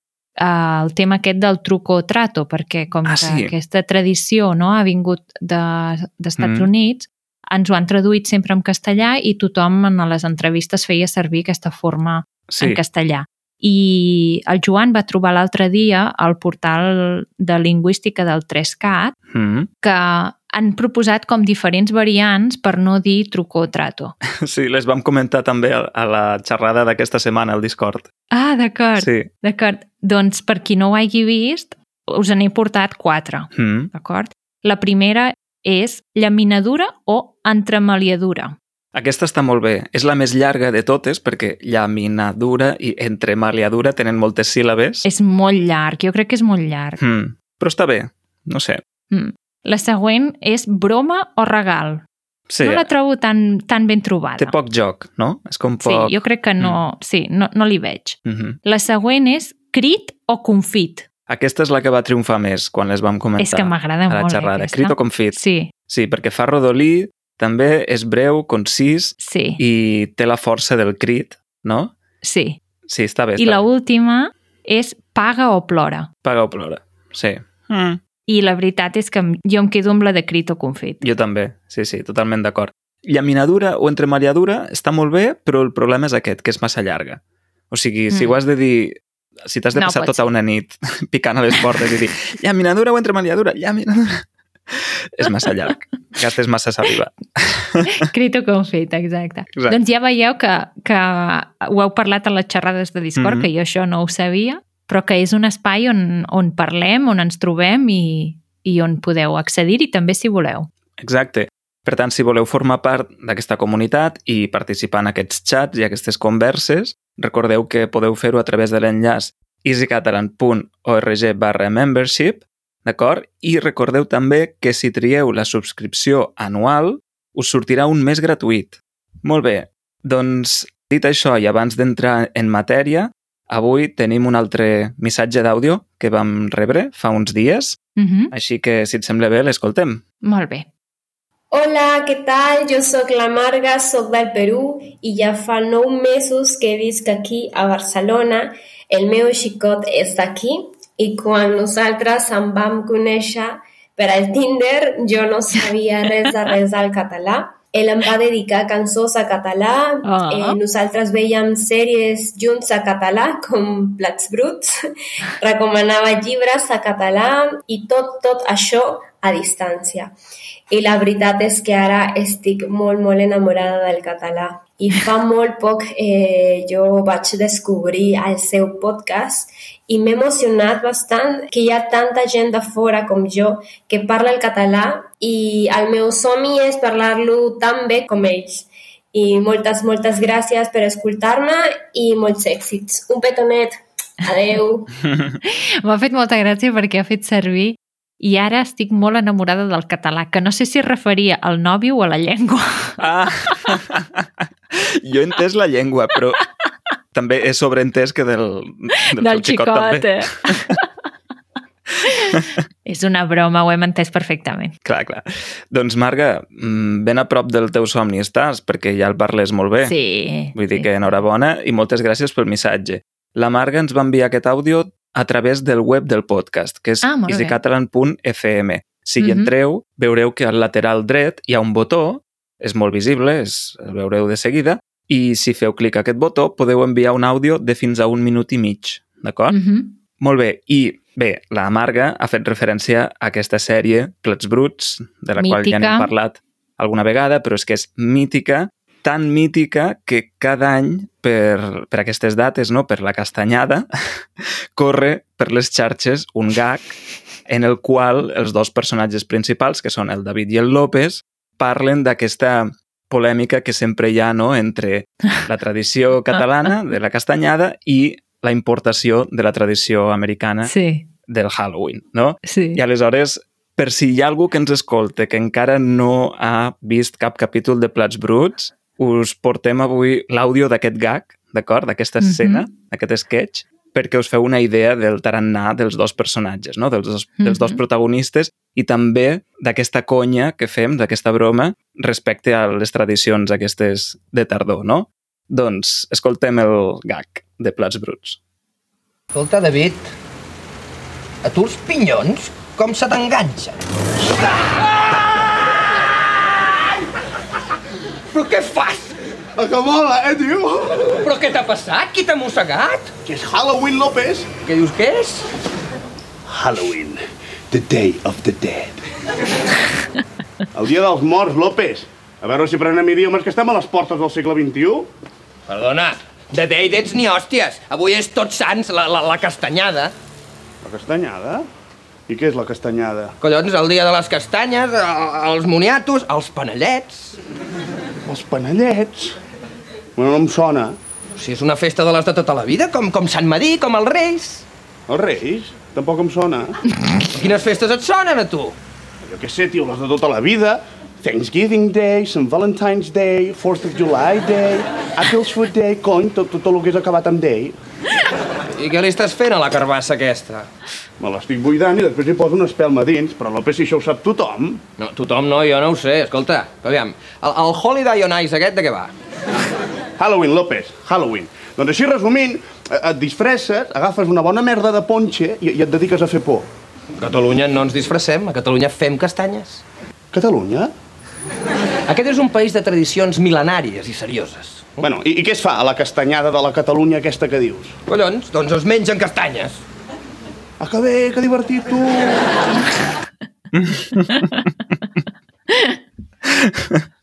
eh, el tema aquest del truco o trato, perquè com Ah, que sí. aquesta tradició no, ha vingut de- d'Estats Mhm. Units, ens ho han traduït sempre en castellà i tothom en les entrevistes feia servir aquesta forma Sí, en castellà. I el Joan va trobar l'altre dia al portal de lingüística del 3CAT mm. que han proposat com diferents variants per no dir truco o trato. sí, les vam comentar també a, la xerrada d'aquesta setmana al Discord. Ah, d'acord, sí. Sí. d'acord. Doncs per qui no ho hagi vist, us n'he portat quatre, Mm. d'acord? La primera és llaminadura o entremaliadura. Aquesta està molt bé. És la més llarga de totes perquè llaminadura i entremaliadura tenen moltes síl·labes. És molt llarg, jo crec que és molt llarg. Mm. Però està bé, no sé. Mm. La següent és broma o regal. Sí, No la trobo tan, tan ben trobada. té poc joc, no? És com Sí, poc... jo crec que no, sí, no, no li veig. Mm -hmm. La següent és crit o confit. Aquesta és la que va triomfar més quan les vam comentar És que m'agrada la molt, eh, xerrada. aquesta. Crit o confit. Sí, Sí, perquè fa rodolí, també és breu, concís sí, i té la força del crit, no? sí. Sí, està bé. I està la bé. última és paga o plora. Paga o plora. Sí. Mm. I la veritat és que jo em quedo amb la de crit o confit. Jo també, sí, sí, totalment d'acord. Llaminadura o entremaliadura està molt bé, però el problema és aquest, que és massa llarga. O sigui, si Mm. ho has de dir... Si t'has de No, passar tota una nit picant a les portes i dir llaminadura o entremaliadura, llaminadura... és massa llarg. Gastes massa saliva. Crit o confit, exacte. Exacte. Doncs ja veieu que, que ho heu parlat a les xerrades de Discord, Mhm. que jo això no ho sabia, però que és un espai on, on parlem, on ens trobem i, i on podeu accedir i també si voleu. Exacte. Per tant, si voleu formar part d'aquesta comunitat i participar en aquests xats i aquestes converses, recordeu que podeu fer-ho a través de l'enllaç easycatalan.org barra membership, d'acord? I recordeu també que si trieu la subscripció anual, us sortirà un mes gratuït. Molt bé, doncs dit això i abans d'entrar en matèria, avui tenim un altre missatge d'àudio que vam rebre fa uns dies, uh Mhm. -huh. així que si et sembla bé l'escoltem. Molt bé. Hola, què tal? Jo sóc la Marga, sóc del Perú i ja fa nou mesos que visc aquí a Barcelona. El meu xicot és d'aquí i quan nosaltres em vam conèixer per al Tinder jo no sabia res de res del català. Ell em va dedicar cançons a català, Ah. eh, nosaltres veiem sèries junts a català, com Plats Bruts, recomanava llibres a català i tot, tot això a distància. I la veritat és que ara estic molt, molt enamorada del català. I fa molt poc eh, jo vaig descobrir el seu podcast i m'he emocionat bastant que hi ha tanta gent de fora com jo que parla el català i el meu somni és parlar-lo tan bé com ells. I moltes, moltes gràcies per escoltar-me i molts èxits. Un petonet. Adeu. M'ha fet molta gràcia perquè ha fet servir i ara estic molt enamorada del català, que no sé si es referia al nòvio o a la llengua. Ah! jo he entès la llengua, però també he sobreentès que del, del, del teu xicot, també. eh? És una broma, ho hem entès perfectament. Clar, clar. Doncs, Marga, mm, ben a prop del teu somni estàs, perquè ja el parles molt bé. Sí. Vull dir sí. que enhorabona i moltes gràcies pel missatge. La Marga ens va enviar aquest àudio a través del web del podcast, que és Ah, easycatalan.fm. Si hi Mhm. entreu, veureu que al lateral dret hi ha un botó, és molt visible, és, el veureu de seguida, i si feu clic a aquest botó podeu enviar un àudio de fins a un minut i mig, d'acord? Mhm. Molt bé, i bé, la Marga ha fet referència a aquesta sèrie, Plats Bruts, de la qual ja Mítica. n'hem parlat alguna vegada, però és que és mítica, tan mítica que cada any, per, per aquestes dates, no? per la castanyada, corre per les xarxes un gag en el qual els dos personatges principals, que són el David i el López, parlen d'aquesta polèmica que sempre hi ha no? entre la tradició catalana de la castanyada i la importació de la tradició americana Sí, del Halloween, no? sí. I aleshores, per si hi ha algú que ens escolte que encara no ha vist cap capítol de Plats Bruts, us portem avui l'àudio d'aquest gag, d'acord? D'aquesta Mhm. escena, d'aquest sketch, perquè us feu una idea del tarannà dels dos personatges, no? dels, dos, dels dos Mhm. protagonistes i també d'aquesta conya que fem, d'aquesta broma, respecte a les tradicions aquestes de tardor, no? Doncs escoltem el gag de Plats Bruts. Escolta, David, a tu els pinyons com se t'enganxen? Però què fas? A que mola, eh, tio? Però què t'ha passat? Qui t'ha mossegat? Que és Halloween, López. Què dius que és? Halloween, the day of the dead. El dia dels morts, López. A veure si prenem idiomes que estem a les portes del segle XXI. Perdona, de day d'ets ni hòsties. Avui és tots sants, la, la, la castanyada. La castanyada? I què és la castanyada? Collons, el dia de les castanyes, el- els moniatos, els panellets. Els panellets. Bueno, no em sona. Si és una festa de les de tota la vida, com, com Sant Madí, com els Reis. Els Reis? Tampoc em sona. Quines festes et sonen a tu? Jo què sé, tio, les de tota la vida. Thanksgiving Day, St. Valentine's Day, 4th of July Day, Apple's Food Day, cony, tot, tot el que és acabat amb Day. I què li estàs fent a la carbassa aquesta? Me l'estic buidant i després hi poso una espelma dins, però López, si això ho sap tothom. No, tothom no, jo no ho sé. Escolta, aviam, el, el Holiday on Ice aquest de què va? Halloween, López, Halloween. Doncs així resumint, eh, et disfresses, agafes una bona merda de ponxe i, i et dediques a fer por. A Catalunya no ens disfressem, a Catalunya fem castanyes. Catalunya? Aquest és un país de tradicions mil·lenàries i serioses. Bueno, i, i què es fa a la castanyada de la Catalunya aquesta que dius? Collons, doncs es mengen castanyes. Ah, que bé, que divertit, tu!